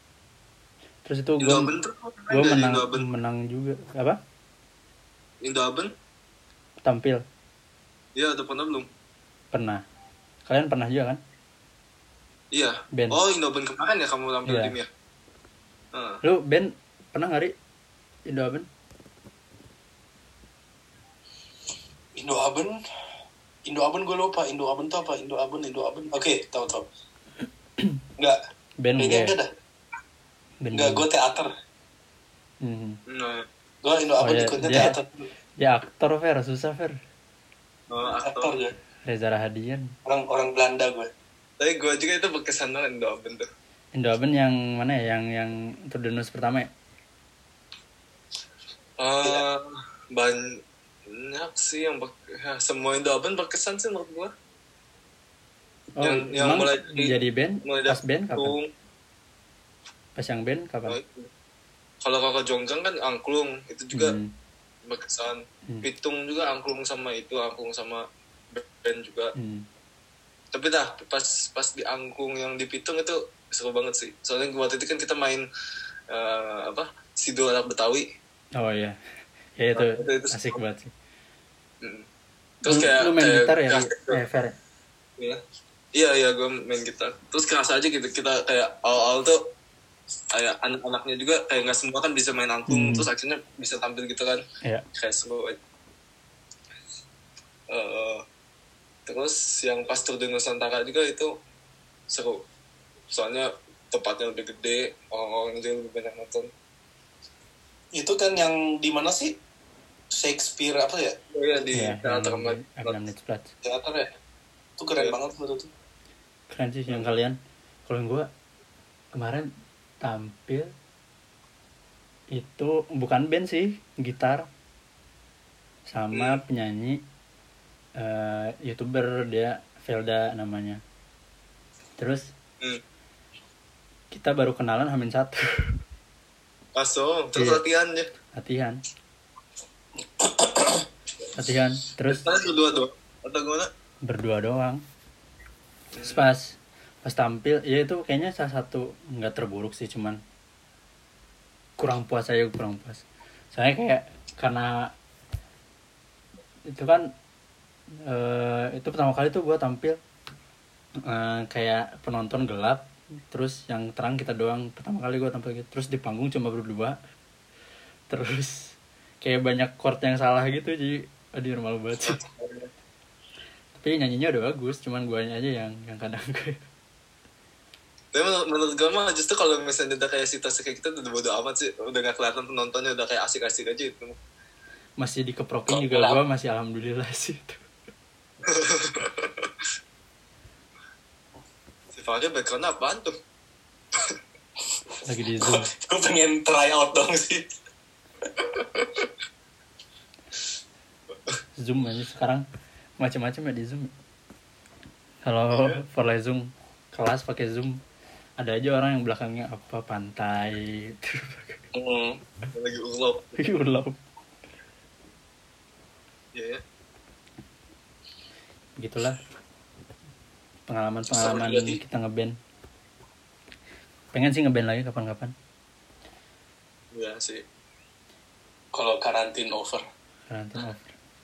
terus itu Indo gua Aben tuh gua dari menang Indo Aben. menang juga apa Indo Aben? tampil Iya, udah pernah belum? pernah kalian pernah juga kan Iya. Ben. Oh, Indoben kemarin ya kamu tampil Iya. tim ya? Ah, Heeh. lu Ben pernah nggak Ri Indo Aben? Indo Aben. Indo Aben gue lupa. Indo Aben tuh apa? Indo Aben, Indo Aben. Oke, tahu tahu. Enggak. Iya, band Kayaknya enggak gue dah. band Enggak, gue teater. Mhm. Nah, Gue Indo Oh, Abad iya, ikutnya dia- teater. ya aktor Fer susah Fer oh, aktor. Aktor gue. Reza Rahadian Orang, orang Belanda gue. Tapi gue juga itu berkesan banget Indo Open tuh. Indoaben yang mana ya yang yang Turdunus pertama ya Eh, banyak sih yang berke- ya, semua Indo Open berkesan sih menurut gue. oh Yang- yang emang mulai- jadi band Mulai pas dari band kapan Angklung. pas yang band kapan nah, Oh, Kalau kakak Jongkang kan angklung itu juga Hmm. berkesan. Hmm. Pitung juga angklung sama itu angklung sama band juga. Hmm. tapi dah pas pas di angkung yang di Pitung itu seru banget sih soalnya waktu itu kan kita main eh, apa sido anak betawi oh iya ya itu Nah, Itu- itu asik semua. banget sih Mm. terus Lu- kayak lu main kayak- gitar ya kayak- eh, Fer ya? iya iya iya gue main gitar terus kerasa aja gitu kita kayak awal-awal tuh kayak anak-anaknya juga kayak nggak semua kan bisa main Hmm. angkung terus akhirnya bisa tampil gitu kan Iya. kayak seru aja. Eh, terus yang pas Tour de Nusantara juga itu seru soalnya tempatnya lebih gede orang-orang juga lebih banyak nonton Itu kan yang di mana sih? Shakespeare apa ya? oh ya di Iya, teater yang Mad- Abnamnit Platz. Teater ya? Itu keren Iya. banget menurut gue. keren sih yang kalian kalau yang gue kemarin tampil itu bukan band sih gitar sama penyanyi eh, youtuber dia Velda namanya terus Hmm. kita baru kenalan hamin satu langsung terus Iya. latihannya latihan latihan terus karena berdua doang atau gimana berdua doang Terus pas pas tampil ya itu kayaknya salah satu nggak terburuk sih cuman kurang puas aja kurang puas soalnya kayak karena itu kan eh, itu pertama kali tuh gua tampil eh, kayak penonton gelap terus yang terang kita doang pertama kali gua tampil gitu terus di panggung cuma berdua terus kayak banyak chord yang salah gitu jadi aduh normal banget sih tapi nyanyinya udah bagus cuman guanya aja yang yang kadang tapi menurut, menurut gue mah justru kalau misalnya udah kayak situasi kayak kita udah bodo amat sih udah gak kelihatan penontonnya udah kayak asik-asik aja itu masih dikeprokin Kok juga gelap? gua masih alhamdulillah sih itu si Fahri backgroundnya apaan tuh lagi di zoom gue pengen try out dong sih. zoom aja sekarang macam-macam ya di zoom kalau yeah. zoom kelas pakai zoom ada aja orang yang belakangnya apa pantai Hmm. lagi urlaub Lagi urlaub iya ya. gitulah pengalaman-pengalaman Sorry, jadi- kita ngeband pengen sih ngeband lagi kapan-kapan iya sih Kalau karantin over. Karantina over.